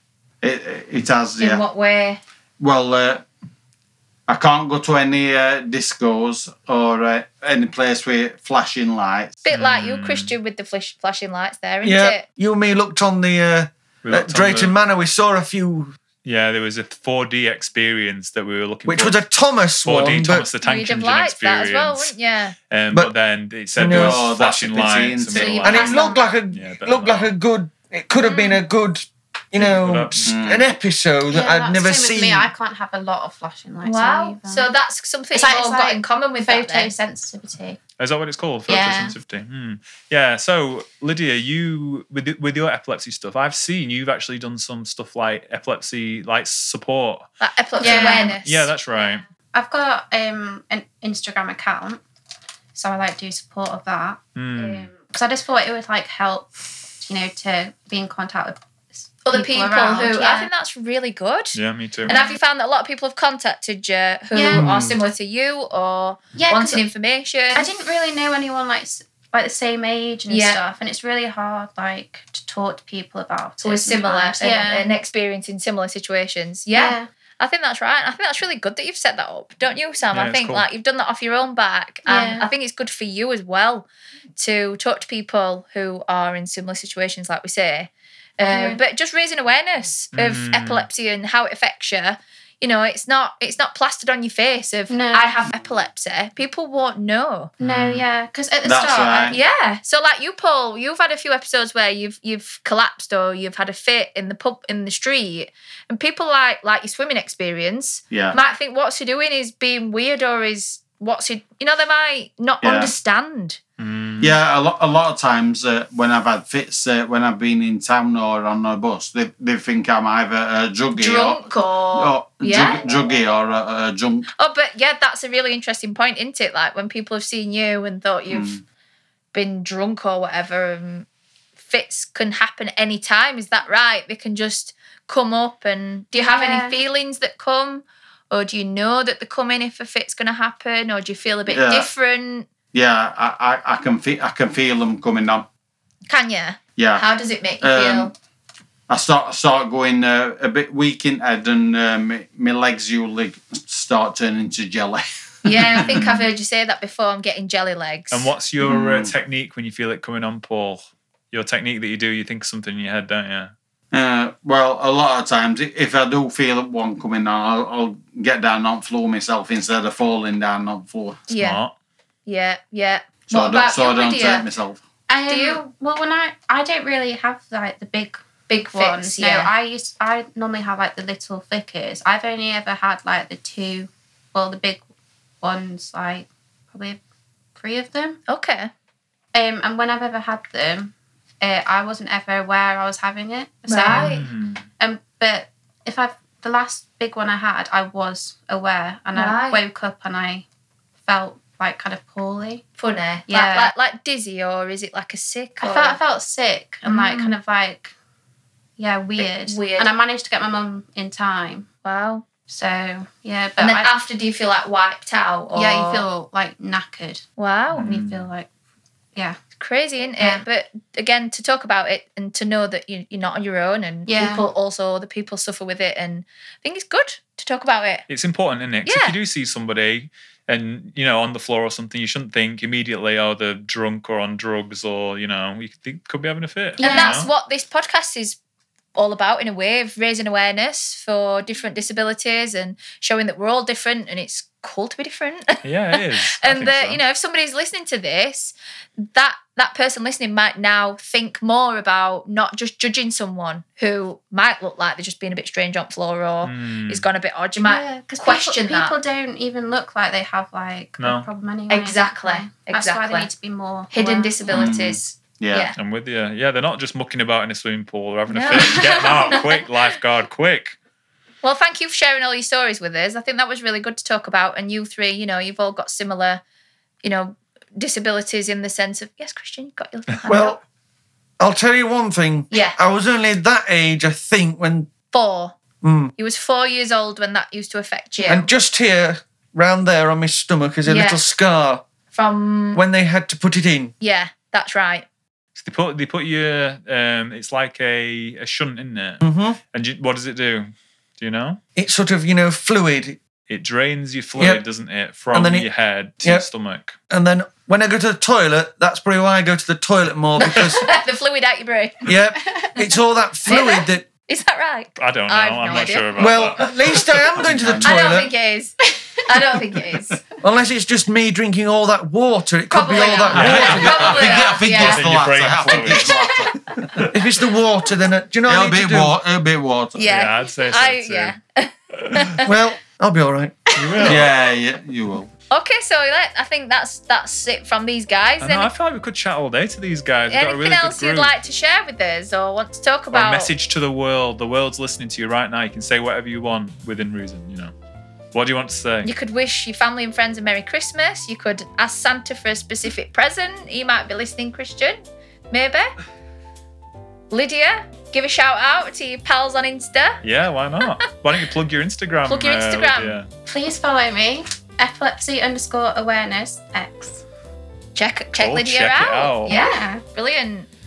it it has. Yeah. what way? Well, uh, I can't go to any uh, discos or uh, any place with flashing lights. Bit like you, Hmm. Christian, with the flash- flashing lights there, isn't Yeah, it? you and me looked on the uh, We at looked on Drayton the- Manor. We saw a few, yeah, there was a 4D experience that we were looking which for. was a Thomas 4D one, Thomas but the Tank You'd have Engine liked that experience. as well, wouldn't you? um, but, But- then it said No. there was Oh, that's flashing a pity, lights. isn't it? middle So you passed and it lights. on. looked like a Yeah, better looked than like a good. It could have been a good, you know, Good up. s- Mm. an episode that I'd that's never same seen. With me, I can't have a lot of flashing lights. Wow. either. So that's something It's you've like- all it's got like in common with that then. photosensitivity. Is that what it's called? Yeah. Photosensitivity. Hmm. Yeah. So Lydia, you with with your epilepsy stuff, I've seen you've actually done some stuff like epilepsy, like support. That epilepsy Yeah. awareness. Yeah, that's right. I've got um, an Instagram account, so I like do support of that Hmm. because Mm. I just thought it would like help, you know, to be in contact with s- Other people, around, who I yeah. think that's really good. Yeah, me too. And have you found that a lot of people have contacted you who Yeah. are similar to you or yeah, 'cause wanting information? I didn't really know anyone like s- like the same age and Yeah. stuff, and it's really hard like to talk to people about So it. we're similar sometimes. and, and experiencing similar situations. Yeah, I think that's right. I think that's really good that you've set that up, don't you, Sam? Yeah, I it's think cool. like you've done that off your own back, and Yeah. I think it's good for you as well to talk to people who are in similar situations, like we say. Um, Yeah. But just raising awareness of Mm. epilepsy and how it affects you. You know, it's not it's not plastered on your face of No. I have epilepsy. People won't know. No, yeah, because at the That's start, right. Yeah. So like you, Paul, you've had a few episodes where you've you've collapsed or you've had a fit in the pub in the street, and people like like your swimming experience Yeah. might think what's he doing is being weird or is what's he you know they might not Yeah. understand. Mm. Yeah, a lot, a lot of times uh, when I've had fits, uh, when I've been in town or on a bus, they, they think I'm either a druggie Drunk or, or, or yeah. drug, druggie or a, a junk. Oh, but yeah, that's a really interesting point, isn't it? Like when people have seen you and thought you've Mm. been drunk or whatever, and fits can happen any time. Is that right? They can just come up, and do you have Yeah. any feelings that come, or do you know that they're coming if a fit's going to happen, or do you feel a bit Yeah. different? Yeah, I, I, I can feel I can feel them coming on. Can you? Yeah, How does it make you Um, feel? I start start going uh, a bit weak in head and um, my legs usually start turning to jelly. Yeah, I think I've heard you say that before. I'm getting jelly legs. And what's your Hmm. uh, Mm. technique when you feel it coming on, Paul? Your technique that you do, you think of something in your head, don't you? Uh, well, a lot of times, i- if I do feel one coming on, I'll, I'll get down on floor myself instead of falling down on floor. Yeah, Smart. yeah, yeah. So What I don't, about so you, I don't Lydia? hurt myself. I, Do um, you? Well, when I I don't really have like the big Big ones. fits. Yeah. No, I used I normally have like the little flickers. I've only ever had like the two, well, the big ones, like probably three of them. okay. Um, and when I've ever had them, uh, I wasn't ever aware I was having it. So, Right. Mm. um, but if I've the last big one I had, I was aware, and I Right. woke up and I felt like kind of poorly. Funny. Yeah. Like, like like dizzy, or is it like a sick? I or- felt I felt sick and like Mm. kind of like yeah weird. weird. And I managed to get my mum in time. wow. So yeah, but And then I, after, do you feel like wiped out? Or... yeah, you feel like knackered. Mm. wow, And you feel like it's crazy, isn't it? Yeah. But again, to talk about it and to know that you, you're not on your own, and Yeah. people also other people suffer with it, and I think it's good to talk about it. It's important, isn't it? 'Cause Yeah. if you do see somebody and, you know, on the floor or something, you shouldn't think immediately, oh, they're drunk or on drugs or, you know, you could think could be having a fit. Yeah. you And that's know? what this podcast is all about, in a way, of raising awareness for different disabilities and showing that we're all different, and it's cool to be different. Yeah, it is. I and think that so. you know if somebody's listening to this that that person listening might now think more about not just judging someone who might look like they're just being a bit strange on floor or Mm. is gone a bit odd you might yeah, 'cause question people, that. people don't even look like they have like No. a problem anyway. Exactly, Yeah. That's why exactly. they need to be more hidden aware. disabilities Yeah. Yeah. I'm with you. Yeah, they're not just mucking about in a swimming pool or having No. a fit. Get them out quick, lifeguard, quick. well thank you for sharing all your stories with us i think that was really good to talk about and you three you know you've all got similar you know disabilities in the sense of yes christian you've got your hand Well, up. I'll tell you one thing. yeah I was only that age, I think, when. four Mm. you was four years old when that used to affect you And just here, round there on my stomach, is a Yeah. little scar Mm. from when they had to put it in. yeah that's right So they put they put your um, it's like a, a shunt in there. hmm Mm-hmm. And you, what does it do? Do you know? It's sort of, you know, fluid. It drains your fluid, Yep. doesn't it, from And then it- your head to your Yep. stomach? And then when I go to the toilet, that's probably why I go to the toilet more because, the fluid out your brain yeah, it's all that fluid that. Is that right? I don't know. I've I'm no not idea. sure about Well, that. at least I am going to the I don't think toilet. it is. I don't think it is. Unless it's just me drinking all that water. It could Probably be all not. that Probably I water. think, I not. think yeah. it's the Then your latter. brain I think it's water. If it's the water, then it, do you know what I It'll need to be do? water. It'll be water. Yeah. Yeah, I'd say so I, too. yeah. Well, I'll be all right. You will. Yeah, yeah, you will. Okay, so let- I think that's that's it from these guys. I, know, Any- I feel like we could chat all day to these guys. We've got a anything really good else group. you'd like to share with us or want to talk Or a about? message to the world. The world's listening to you right now. You can say whatever you want within reason, you know. What do you want to say? You could wish your family and friends a Merry Christmas. You could ask Santa for a specific present. He might be listening, Christian. Maybe. Lydia, give a shout out to your pals on Insta. Yeah, why not? why don't you plug your Instagram? Plug your uh, Mm. Instagram. Lydia? Please follow me, epilepsy underscore awareness X. Check check Cool, Lydia Oh, check it out. out. Yeah, brilliant.